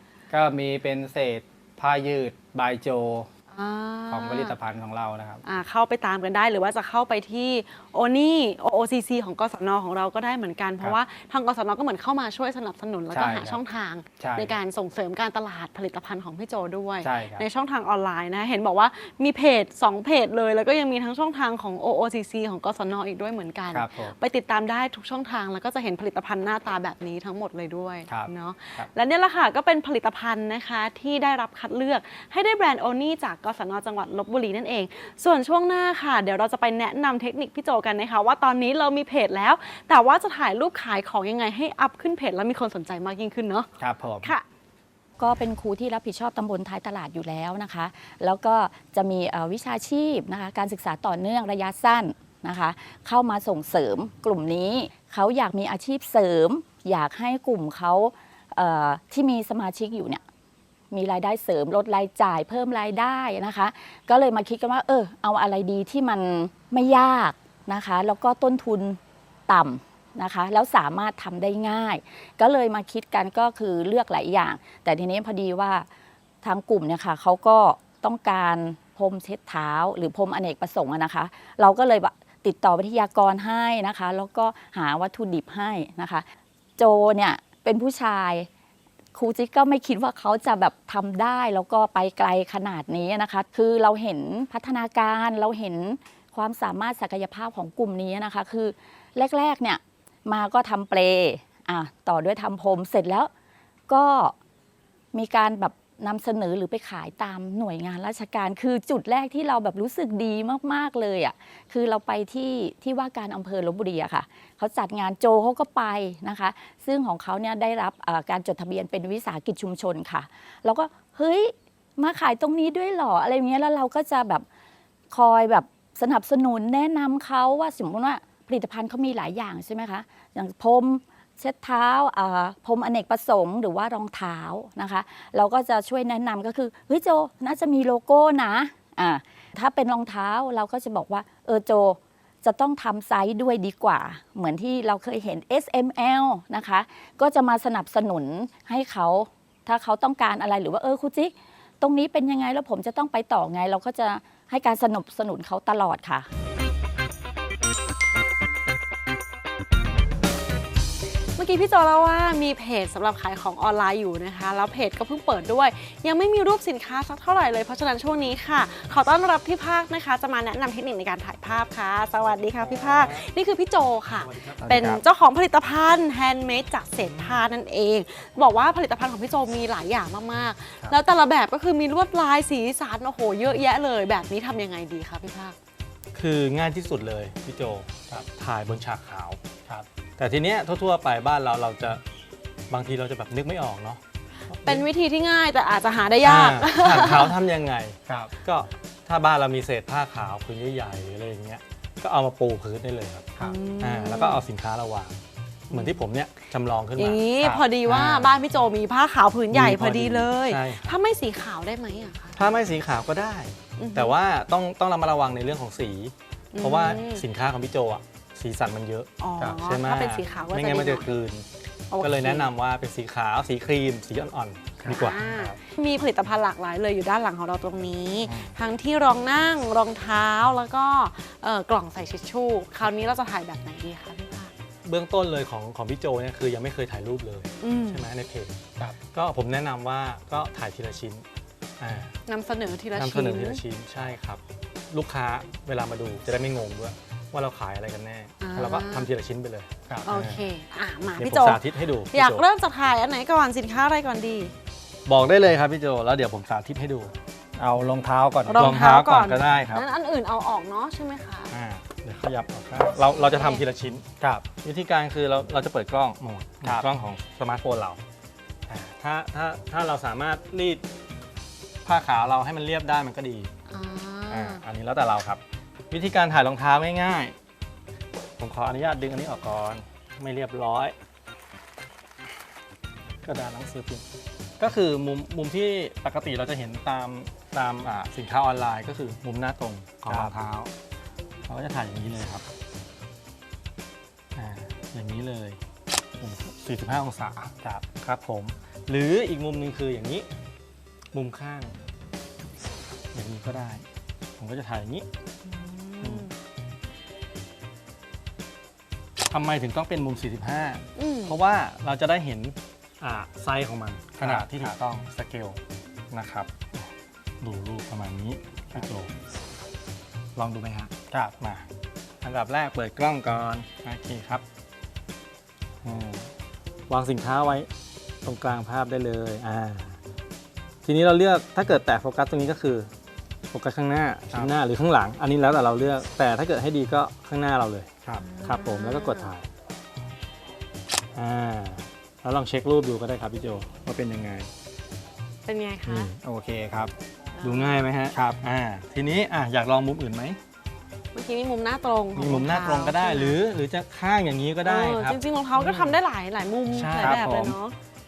ก็มีเป็นเศษผ้ายืดบายโจา ของผลิตภัณฑ์ของเรานะครับ อ่าเข้าไปตามกันได้หรือว่าจะเข้าไปที่โอนี่ OOCC ของกศนของเราก็ได้เหมือนกัน เพราะว่าทางกศนก็เหมือนเข้ามาช่วยสนับสนุนแล้วก็ใช่หาครับช่องทางใช่ในการส่งเสริมการตลาดผลิตภัณฑ์ของพี่โจด้วยใช่ครับในช่องทางออนไลน์นะเห็นบอกว่ามีเพจ 2 เพจเลย แล้วก็ยังมีทั้งช่องทางของ OOCC ของกศนอีกด้วยเหมือนกันครับผมไปติดตามได้ทุกช่องทางแล้วก็จะเห็นผลิตภัณฑ์หน้าตาแบบนี้ทั้งหมดเลยด้วยครับเนาะครับและเนี่ยแหละค่ะก็เป็นผลิตภัณฑ์นะคะที่ได้รับคัดเลือกให้ได้แบรนด์โอนี่จากกศนจังหวัดลบบุรีนั่นเอง ส่วนช่วงหน้าค่ะ เดี๋ยวเราจะไปแนะนำเทคนิคพี่โจกันนะคะว่าตอนนี้เรามีเพจแล้ว แต่ว่าจะถ่ายรูปขายของยังไงให้อัพขึ้นเพจแล้วมีคนสนใจมากยิ่งขึ้นเนาะครับผมค่ะก็เป็นครูที่รับผิดชอบตำบลท้ายตลาดอยู่แล้วนะคะ แล้วก็จะมีเอ่อวิชาชีพนะคะการศึกษาต่อเนื่องระยะสั้นนะคะ เข้ามาส่งเสริมกลุ่มนี้เขาอยากมีอาชีพเสริม อยากให้กลุ่มเขาเอ่อที่มีสมาชิกอยู่เนี่ย มีรายได้เสริมลดรายจ่ายเพิ่มรายได้นะคะ ก็เลยมาคิดกันว่าเออเอาอะไรดีที่มันไม่ยากนะคะ แล้วก็ต้นทุนต่ำนะคะ แล้วสามารถทำได้ง่าย ก็เลยมาคิดกันก็คือเลือกหลายอย่าง แต่ทีนี้พอดีว่าทางกลุ่มเนี่ยค่ะเขาก็ต้องการพรมเช็ดเท้า หรือพรมอเนกประสงค์นะคะ เราก็เลยติดต่อวิทยากรให้นะคะ แล้วก็หาวัตถุดิบให้นะคะ โจเนี่ยเป็นผู้ชาย ครูจิ๊กก็ไม่คิดว่าเขาจะแบบทำได้แล้วก็ไปไกลขนาดนี้นะคะ คือเราเห็นพัฒนาการเราเห็นความสามารถศักยภาพของกลุ่มนี้นะคะ คือแรกๆเนี่ยมาก็ทำเปลอะต่อด้วยทำพรมเสร็จแล้วก็มีการแบบ นำเสนอหรือไปขายตามหน่วยงานราชการ คือจุดแรกที่เราแบบรู้สึกดีมากๆเลยอะคือเราไปที่ที่ว่าการอำเภอลบบุรีอะค่ะเขาจัดงานโจเขาก็ไปนะคะ ซึ่งของเขาเนี่ยได้รับการจดทะเบียนเป็นวิสาหกิจชุมชนค่ะแล้วก็เฮ้ยมาขายตรงนี้ด้วยหรออะไรเงี้ยแล้วเราก็จะแบบคอยแบบสนับสนุนแนะนำเขาว่าสมมติว่าผลิตภัณฑ์เขามีหลายอย่างใช่ไหมคะ อย่างพรม เช็ดเท้าพรมอเนกประสงค์หรือว่ารองเท้านะคะ เราก็จะช่วยแนะนำก็คือเฮ้ยโจน่าจะมีโลโก้นะอ่าถ้าเป็นรองเท้าเราก็จะบอกว่าเออโจจะต้องทำไซส์ด้วยดีกว่า เหมือนที่เราเคยเห็น S M L นะคะ ก็จะมาสนับสนุนให้เขา ถ้าเขาต้องการอะไรหรือว่าเออครูจิ๊กตรงนี้เป็นยังไงแล้วผมจะต้องไปต่อไง เราก็จะให้การสนับสนุนเขาตลอดค่ะ กี้พี่โจเล่าว่ามีเพจสำหรับขายของออนไลน์อยู่นะคะ แล้วเพจก็เพิ่งเปิดด้วย ยังไม่มีรูปสินค้าสักเท่าไหร่เลยเพราะฉะนั้นช่วงนี้ค่ะ ขอต้อนรับพี่ภาคนะคะ จะมาแนะนำเทคนิคในการถ่ายภาพค่ะ สวัสดีค่ะพี่ภาค นี่คือพี่โจค่ะ เป็นเจ้าของผลิตภัณฑ์แฮนด์เมดจากเศษผ้านั่นเอง บอกว่าผลิตภัณฑ์ของพี่โจมีหลายอย่างมากครับๆแล้วแต่ละแบบก็คือมีลวดลายสีสันโอ้โหเยอะแยะเลย แบบนี้ทำยังไงดีคะพี่ภาค คือง่ายที่สุดเลยพี่โจครับถ่ายบนฉากขาวครับ แต่ทีเนี้ยทั่วๆไปบ้านเราเราจะบางทีเราจะแบบนึกไม่ออกเนาะเป็นวิธีที่ง่ายแต่อาจจะหาได้ยากอ่ฉากขาวทำยังไง ครับ ก็ถ้าบ้านเรามีเศษผ้าขาวพื้นใหญ่ๆหรืออะไรอย่างเงี้ยก็เอามาปูพื้นได้เลยครับครับอ่าแล้วก็เอาสินค้าเราวางเหมือนที่ผมเนี่ยจำลองขึ้นอมา ย่างนี้ครับ พอดีว่าอ่า บ้านพี่โจมีผ้าขาวผืนใหญ่มีพอดีเลย ใช่ครับ ถ้าไม่สีขาวได้ไหมอะคะถ้าไม่สีขาวก็ได้ อือฮึแต่ว่าต้องต้องระมัดระวังในเรื่องของสี เพราะว่าอืม สินค้าของพี่โจอะ สีสันมันเยอะอ๋อใช่ไหมถ้าเป็นสีขาวก็ไม่จะงั้นมันดีจะหอยกลืนโอคก็เลยแนะนำว่าเป็นสีขาวสีครีม สีอ่อนๆดีกว่าอ่มีผลิตภัณฑ์หลากหลายเลยอยู่ด้านหลังของเราตรงนี้ อืม ทั้งที่รองนั่งรองเท้าแล้วก็เอ่อกล่องใส่ทิชชู่คราวนี้เราจะถ่ายแบบไหนดีคะพี่ภาคเบื้องต้นเลยของของพี่โจเนี่ยคือยังไม่เคยถ่ายรูปเลยอืมใช่ไหมในเพจครับ ก็ผมแนะนำว่าก็ถ่ายทีละชิ้นอ่านำเสนอทีละนำเสชิ้นนอทีละชิ้นใช่ครับ ลูกค้าเวลามาดูจะได้ไม่งงด้วย ว่าเราขายอะไรกันแน่เราก็ทำทีละชิ้นไปเลยครับโอเค อะ มาเดี๋ยวพี่ผโจ มสาธิตให้ดูพี่อยากโจเริ่มจากถ่ายอันไหนก่อนสินค้าอะไรก่อนดี บอกได้เลยครับพี่โจแล้วเดี๋ยวผมสาธิตให้ดูเอารองเท้าก่อนรองเท้าก่อน ก็ได้ครับนั้นอันอื่นเอาออกเนาะใช่ไหมคะ อ่าเดี๋ยวขยับออกข้างเราเราจะทำทีละชิ้น ครับ วิธีการคือเราเราจะเปิดกล้องโหมดครับ กล้องของสมาร์ทโฟนเราอ่าถ้าถ้าถ้าเราสามารถรีดผ้าขาวเราให้มันเรียบได้มันก็ดีอ่าอ่าอันนี้แล้วแต่เราครับ วิธีการถ่ายรองเท้าง่ายๆ ผมขออนุญาตดึงอันนี้ออกก่อน ไม่เรียบร้อย กระดาษหนังสือพิมพ์ก็คือมุมมุมที่ปกติเราจะเห็นตามตามอ่าสินค้าออนไลน์ ก็คือมุมหน้าตรงของรองเท้าเราก็จะถ่ายอย่างนี้เลยครับอ่าอย่างนี้เลยมุม45 องศาครับครับผม หรืออีกมุมหนึ่งคืออย่างนี้ มุมข้าง อย่างนี้ก็ได้ ผมก็จะถ่ายอย่างนี้ ทำไมถึงต้องเป็นมุมอืม45เพราะว่าเราจะได้เห็นอ่าไซส์ของมันขนาดที่ครัถูบกต้องสเกลนะครับดูรูปประมาณนี้พี่โจลองดูไหมฮะครับมา อันดับแรกเปิดกล้องก่อนโอเคครับอืมวางสินค้าไว้ตรงกลางภาพได้เลยอ่าทีนี้เราเลือกถ้าเกิดแตะโฟกัสตรงนี้ก็คือโฟกัสข้างหน้าข้างหน้าหรือข้างหลัง อันนี้แล้วแต่เราเลือกแต่ถ้าเกิดให้ดีก็ข้างหน้าเราเลย ครับครับผมแล้วก็กดถ่ายอ่าแล้วลองเช็ครูปดูก็ได้ครับพี่โจว่าเป็นยังไงเป็นไงอืคะมโอเคครับ ดูง่ายไหมฮะครับอ่าทีนี้อะอยากลองมุมอื่นไหมเมื่อกี้มีมุมหน้าตรงมีมุมหน้าตรงก็ได้ใช่ไหรือ หรือจะข้างอย่างนี้ก็ได้เออครับ จริงๆรองเท้าก็ทำได้หลายหลายมุมใช่หลายแบบครับเลยผมเนาะ